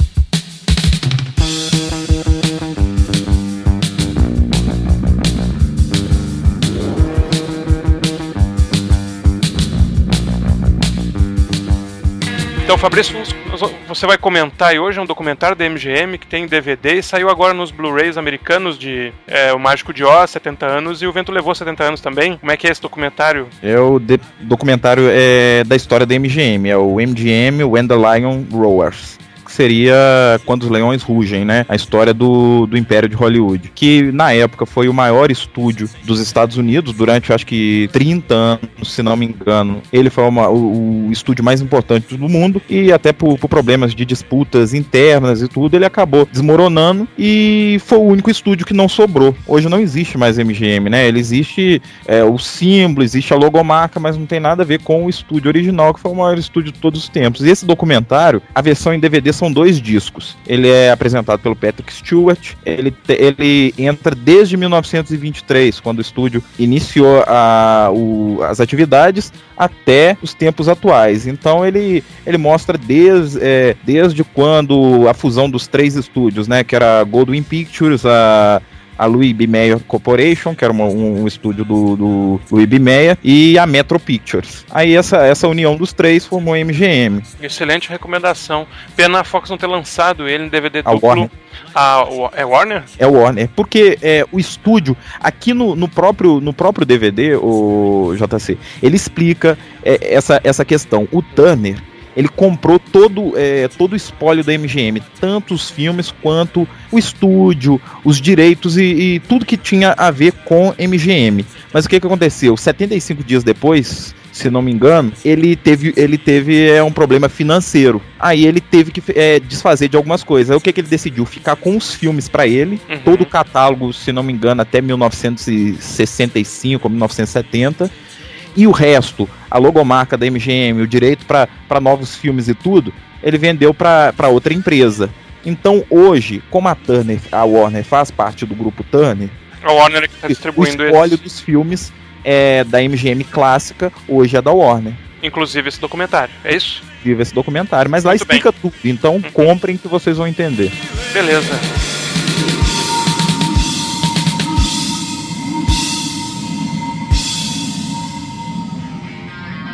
Então, Fabrício, nos- nos- você vai comentar aí hoje um documentário da MGM que tem em DVD e saiu agora nos Blu-rays americanos de é, O Mágico de Oz, 70 anos, e O Vento Levou 70 anos também. Como é que é esse documentário? É o de- documentário é, da história da MGM, é o MGM When the Lion Roars. Que seria Quando os Leões Rugem, né? A história do, do Império de Hollywood. Que na época foi o maior estúdio dos Estados Unidos, durante acho que 30 anos, se não me engano. Ele foi uma- o, o estúdio mais importante do mundo e até por, por problemas de disputas internas e tudo, ele acabou desmoronando e foi o único estúdio que não sobrou. Hoje não existe mais MGM, né? Ele existe é, o símbolo, existe a logomarca, mas não tem nada a ver com o estúdio original, que foi o maior estúdio de todos os tempos. E esse documentário, a versão em DVD são dois discos. Ele é apresentado pelo Patrick Stewart, ele, te- ele entra desde 1923, quando o estúdio iniciou a- o- as atividades, até os tempos atuais. Então ele, ele mostra desde, é, desde quando a fusão dos três estúdios, né? Que era a Goldwyn Pictures, a a Louis B. Mayer Corporation, que era uma- um, um estúdio do, do Louis B. Mayer, e a Metro Pictures. Aí essa, essa união dos três formou a MGM. Excelente recomendação. Pena a Fox não ter lançado ele em DVD A duplo. Warner. A Wa- é Warner? É o Warner. Porque é, o estúdio, aqui no, no próprio, no próprio DVD, o JC, ele explica é, essa, essa questão. O Turner, ele comprou todo, é, todo o espólio da MGM, tanto os filmes quanto o estúdio, os direitos e, e tudo que tinha a ver com MGM. Mas o que, que aconteceu? 75 dias depois, se não me engano, ele teve, ele teve é, um problema financeiro. Aí ele teve que é, desfazer de algumas coisas. Aí o que, que ele decidiu? Ficar com os filmes pra ele, Uhum. todo o catálogo, se não me engano, até 1965 ou 1970. E o resto, a logomarca da MGM, o direito para novos filmes e tudo, ele vendeu para outra empresa. Então hoje, como a Turner, a Warner faz parte do grupo Turner, A É Warner que está o distribuindo ele. espólio dos filmes é da MGM clássica, hoje é da Warner. Inclusive esse documentário. É isso? Uhum. Viva esse documentário, mas lá explica tudo. Então comprem que vocês vão entender. Beleza.